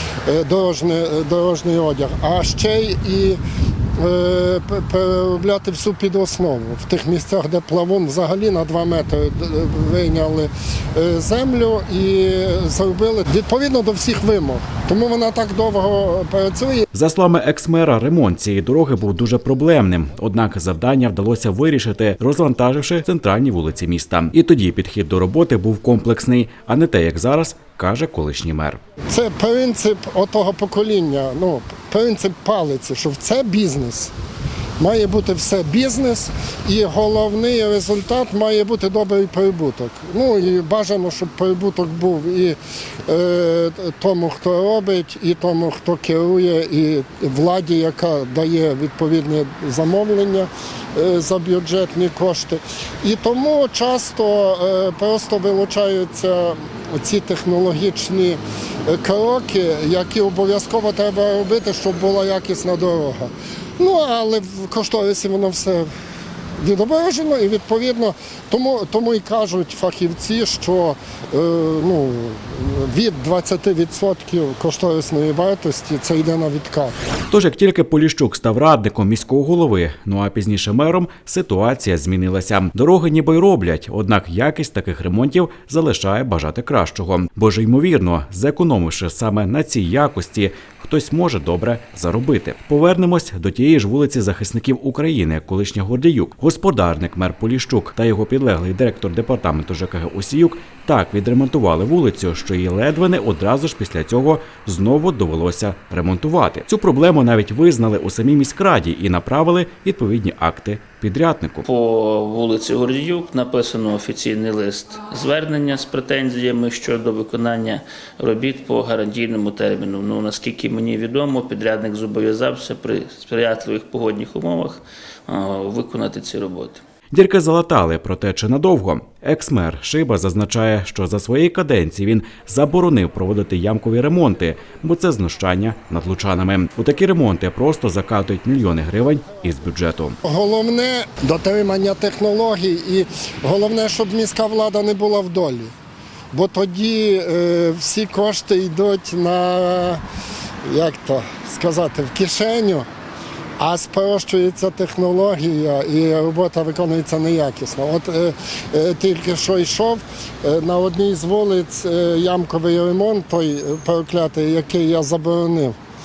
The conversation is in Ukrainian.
дорожній, одяг, а ще й і переробляти всю підоснову. В тих місцях, де плавун взагалі на 2 метри вийняли е, землю і зробили відповідно до всіх вимог. Тому вона так довго працює. За словами екс-мера, ремонт цієї дороги був дуже проблемним. Однак завдання вдалося вирішити, розвантаживши центральні вулиці міста. І тоді підхід до роботи був комплексний, а не те, як зараз каже колишній мер. Це принцип отого покоління, ну, принцип палиці, що це бізнес. Має бути все бізнес, і головний результат має бути добрий прибуток. Ну і бажано, щоб прибуток був і е, тому, хто робить, і тому, хто керує, і владі, яка дає відповідні замовлення е, за бюджетні кошти. І тому часто е, просто вилучаються ці технологічні е, кроки, які обов'язково треба робити, щоб була якісна дорога. Ну але в кошторисі воно все відображено і відповідно тому, тому і кажуть фахівці, що е, ну, від 20% кошторисної вартості це йде на відкат. Тож, як тільки Поліщук став радником міського голови, ну а пізніше мером, ситуація змінилася. Дороги ніби й роблять, однак якість таких ремонтів залишає бажати кращого. Бо ж ймовірно, зекономивши саме на цій якості, хтось може добре заробити. Повернемось до тієї ж вулиці захисників України, колишня Гордіюк, господарник мер Поліщук та його підлеглий директор департаменту ЖКГ Осіюк так відремонтували вулицю, що її ледве не одразу ж після цього знову довелося ремонтувати. Цю проблему навіть визнали у самій міськраді і направили відповідні акти підряднику. По вулиці Гордіюк написано офіційний лист звернення з претензіями щодо виконання робіт по гарантійному терміну. Ну наскільки мені відомо, підрядник зобов'язався при сприятливих погодних умовах виконати ці роботи. Дірки залатали, проте чи надовго. Екс-мер Шиба зазначає, що за своєї каденції він заборонив проводити ямкові ремонти, бо це знущання над лучанами. У такі ремонти просто закатують мільйони гривень із бюджету. Головне дотримання технологій і головне, щоб міська влада не була в долі. Бо тоді е, всі кошти йдуть на, як то сказати, в кишеню, а спрощується технологія і робота виконується неякісно. От е, е, тільки що йшов е, на одній з вулиць е, ямковий ремонт, той е, проклятий, який я заборонив.